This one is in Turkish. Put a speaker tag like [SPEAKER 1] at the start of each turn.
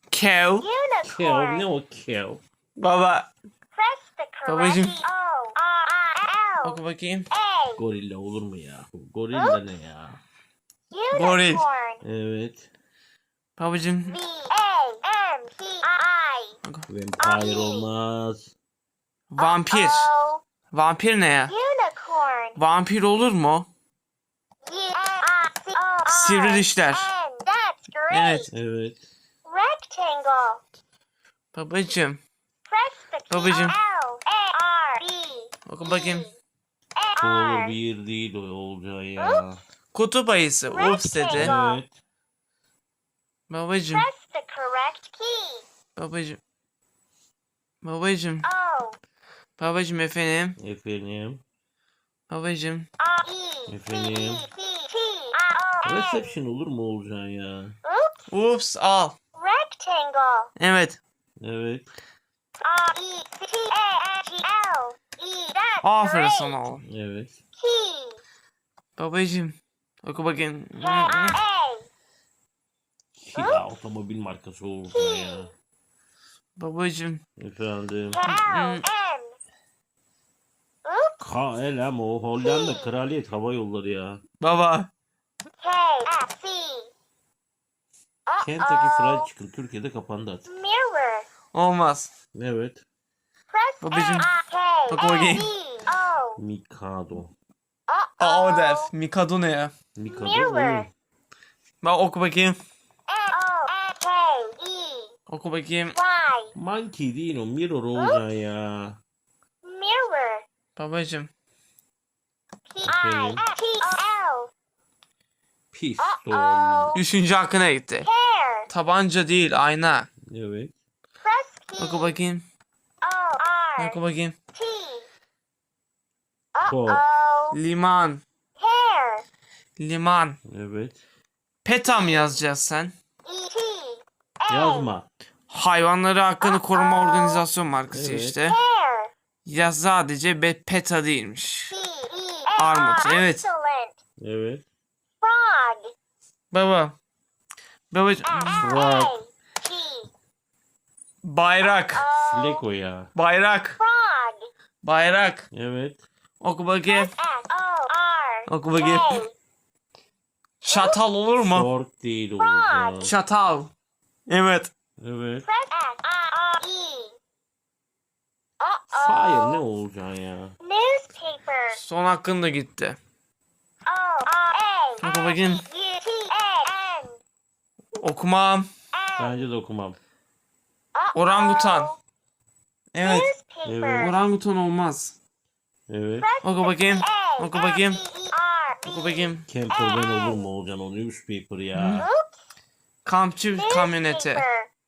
[SPEAKER 1] Kev.
[SPEAKER 2] Kev. Ne o kev?
[SPEAKER 1] Baba.
[SPEAKER 3] Press the
[SPEAKER 1] Babacım.
[SPEAKER 3] correct O R I
[SPEAKER 1] Oku bakayım.
[SPEAKER 3] A.
[SPEAKER 2] Gorilla olur mu ya? Gorilla ne ya?
[SPEAKER 1] Goril.
[SPEAKER 3] Unicorn.
[SPEAKER 2] Evet.
[SPEAKER 1] Babacım.
[SPEAKER 3] V A M P I.
[SPEAKER 2] Vampire olmaz.
[SPEAKER 1] Vampir. Vampir ne ya?
[SPEAKER 3] Unicorn.
[SPEAKER 1] Vampir olur mu?
[SPEAKER 3] U I C O R.
[SPEAKER 1] Sivri dişler.
[SPEAKER 3] N. That's great.
[SPEAKER 1] Evet.
[SPEAKER 2] Evet.
[SPEAKER 3] Rectangle.
[SPEAKER 1] Babacım.
[SPEAKER 3] Press the key.
[SPEAKER 1] Babacım.
[SPEAKER 3] L A R B.
[SPEAKER 1] Oku bakayım.
[SPEAKER 3] A R.
[SPEAKER 2] bir değil o olacaksın ya.
[SPEAKER 1] Kutup ayısı. Ups dedi.
[SPEAKER 3] Rectangle.
[SPEAKER 2] Evet.
[SPEAKER 1] Babacım.
[SPEAKER 3] Press the correct key.
[SPEAKER 1] Babacım. Babacım.
[SPEAKER 3] O
[SPEAKER 1] Babacım efendim.
[SPEAKER 2] Efendim.
[SPEAKER 1] Babacım.
[SPEAKER 3] E
[SPEAKER 2] Efendim.
[SPEAKER 3] C T I O N.
[SPEAKER 2] Reception olur mu olacaksın ya?
[SPEAKER 3] Oops.
[SPEAKER 1] Ups al.
[SPEAKER 3] Rectangle.
[SPEAKER 1] Evet.
[SPEAKER 2] Evet.
[SPEAKER 3] R E C T A N G L. E. That's
[SPEAKER 1] Aferin sana oğlum.
[SPEAKER 2] Evet.
[SPEAKER 3] Key.
[SPEAKER 1] Babacım. Oku bakayım.
[SPEAKER 3] K I A.
[SPEAKER 2] Kia otomobil markası olacaksın ya.
[SPEAKER 1] Babacım.
[SPEAKER 2] Efendim. KLM o Hollanda Kraliyet Hava Yolları ya.
[SPEAKER 1] Baba.
[SPEAKER 3] K F C.
[SPEAKER 2] Kentucky Fried. Chicken Türkiye'de kapandı artık.
[SPEAKER 3] Mirror.
[SPEAKER 1] Olmaz.
[SPEAKER 2] Evet.
[SPEAKER 1] Babacım, bak
[SPEAKER 3] O.
[SPEAKER 2] Mikado.
[SPEAKER 1] Aa o der. Mikado ne ya?
[SPEAKER 2] Mikado
[SPEAKER 3] Mirror.
[SPEAKER 2] olur.
[SPEAKER 1] Bak oku bakayım. Oku bakayım.
[SPEAKER 3] Y.
[SPEAKER 2] Monkey değil o mirror Oğuzhan ya.
[SPEAKER 3] Mirror.
[SPEAKER 1] Babacım.
[SPEAKER 3] P I. T O L.
[SPEAKER 2] Pistol.
[SPEAKER 1] Üçüncü hakkına gitti.
[SPEAKER 3] Hair.
[SPEAKER 1] Tabanca değil ayna.
[SPEAKER 2] Evet.
[SPEAKER 3] Press P
[SPEAKER 1] Oku bakayım.
[SPEAKER 3] O R
[SPEAKER 1] Oku bakayım.
[SPEAKER 3] T.
[SPEAKER 2] Kol.
[SPEAKER 3] Uh oh.
[SPEAKER 1] Liman.
[SPEAKER 3] Hair.
[SPEAKER 1] Liman.
[SPEAKER 2] Evet.
[SPEAKER 1] PETA mı yazacağız sen?
[SPEAKER 3] E T.
[SPEAKER 2] Yazma.
[SPEAKER 1] Hayvanları hakkını koruma organizasyon markası
[SPEAKER 2] Evet.
[SPEAKER 1] işte. Ya sadece be PETA değilmiş.
[SPEAKER 3] E
[SPEAKER 1] Armut,
[SPEAKER 3] R.
[SPEAKER 1] evet.
[SPEAKER 3] Excellent.
[SPEAKER 2] Evet.
[SPEAKER 3] Frog.
[SPEAKER 1] Baba. Baba.
[SPEAKER 3] T.
[SPEAKER 1] Bayrak.
[SPEAKER 3] O.
[SPEAKER 2] Silek o ya.
[SPEAKER 1] Bayrak.
[SPEAKER 3] Frog.
[SPEAKER 1] Bayrak.
[SPEAKER 2] Evet.
[SPEAKER 1] Oku bakayım.
[SPEAKER 3] S O R.
[SPEAKER 1] Oku bakayım.
[SPEAKER 3] K.
[SPEAKER 1] Çatal olur mu?
[SPEAKER 2] Short değil Oğuzhan.
[SPEAKER 1] Çatal. Evet.
[SPEAKER 2] Evet.
[SPEAKER 3] Press S I R E.
[SPEAKER 2] Fire ne. Oğuzhan ya?
[SPEAKER 3] Newspaper.
[SPEAKER 1] Son hakkın da gitti. Oku bakayım. Okumam.
[SPEAKER 2] Bence de okumam.
[SPEAKER 1] Orangutan. Evet.
[SPEAKER 2] Evet.
[SPEAKER 1] Orangutan olmaz.
[SPEAKER 2] Evet.
[SPEAKER 1] Oku bakayım.
[SPEAKER 3] A.
[SPEAKER 1] Oku bakayım.
[SPEAKER 3] E E.
[SPEAKER 1] Oku bakayım.
[SPEAKER 2] Campervan olur mu Oğuzhan o newspaper ya?
[SPEAKER 1] Kampçı kamyoneti.
[SPEAKER 3] Newspaper.